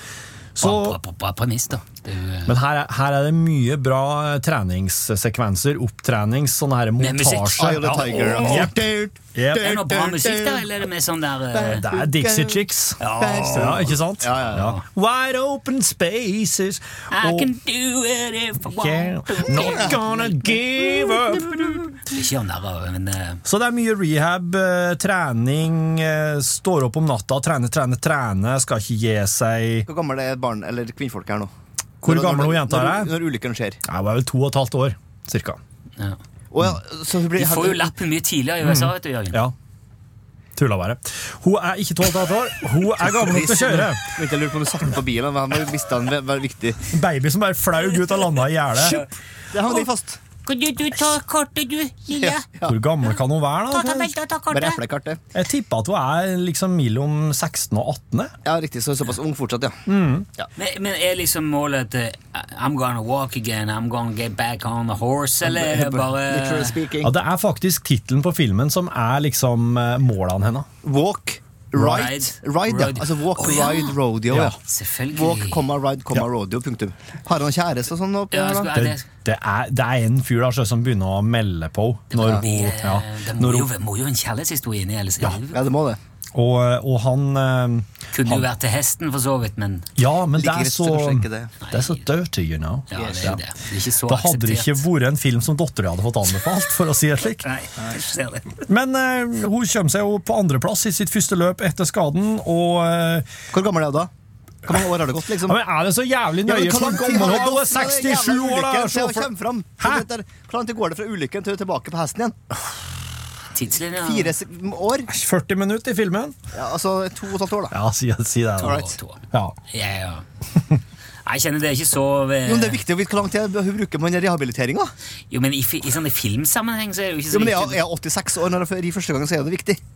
Så, Bra, bra, bra premiss, da. Det er jo- men her er, her er det mye bra eh, treningssekvenser, opptrenings, sånne her Med musikk. montasjer. Eye of the Tiger. altså. Ja. Ja, jep, jep. er det noe bra musikk der, eller er det mer sånn der eh, Det er Dixie Chicks. Ja, ikke sant? Ja, ja, ja. Wide open spaces. I og- can do it if I Yeah, want to. not gonna give up. Ikke gjør narr av, men eh, Så det er mye rehab, eh, trening, eh, står opp om natta, trene, trene, trene, skal ikke gi seg. Hvor gammel er barn, eller kvinnfolk her nå? Hvor Når- gammel når- hun jenta når- er? Når ulykken skjer. Ja, Hun er vel to og et halvt år, cirka. ja. Å ja, så hun blir De får jo lappen mye tidligere i Mm. USA, vet du, Jørgen. Ja. Tulla bare. Hun er ikke to og et halvt år, hun er gammel nok til å kjøre. Vent, jeg lurer på om du satte den på bilen. Hva hva- visste han hva- hva er viktig? Baby som bare flaug ut og landa i gjerdet. Det hang den fast. Kan du, du ta kortet, du, lille? Ja. Hvor gammel kan hun Ta, være? ta da? beltet og ta Bare kortet. eplekartet. Jeg tipper at hun er liksom mellom 16 og 18. jeg. Ja, riktig. Så såpass ung fortsatt, ja. Mm. Men, men er liksom målet at eh, I'm gonna walk again, I'm gonna get back on the horse, eller er det Literally bare speaking. Ja, Det er faktisk tittelen på filmen som er liksom eh, målene hennes. Walk, ride, Ride, ride, ja. rodeo. Altså walk, Å, ja. ride, rodeo. Ja. Ja. Selvfølgelig. Walk, komma, ride, komma, rodeo, punktum. Har han kjæreste og sånn? nå på Ja, jeg her, skulle- da? er det, det- det, er, det er en fyr der sjø, som begynner å melde på henne når hun Eh, ja, Det må når jo, hun- må jo en kjærlighetshistorie inn i, ellers ja. Ja, det må det. og, og han eh, Kunne jo vært til hesten, for så vidt, men Ja, men det Like er rett så til å sjekke det. Det er så dirty, you know. ja, det er jo det. Det er ikke så Da hadde det ikke akseptert. vært en film som dattera hadde fått anbefalt, for å si det slik. Nei, jeg ser det. Men eh, hun kommer seg jo på andreplass i sitt første løp etter skaden, og eh, Hvor gammel er du da? Hvor mange år har det gått, liksom? ja, men Er det så jævlig nøye Ja, men hvor hvor lang tid gammel har hun det er? Hun gått er fra den 67 jævla år! da, ulykken til så å for- komme fram? Hæ? Så det der- Hvor lang tid går det fra ulykken til du er tilbake på hesten igjen? Tidslinja Fire sek- år? 40 minutter i filmen? Ja, altså to og et halvt år, da. Ja, si, si det, da. Alright. to. Ja. Ja, ja. Nei, Jeg kjenner det er ikke så eh, Jo, men Det er viktig å vite hvor lang tid hun bruker man i rehabiliteringa. Jo, men i, fi- i sånne filmsammenheng så er det jo ikke Jo, så men jeg viktig. jeg er 86 år når jeg rir første gang, så er det viktig.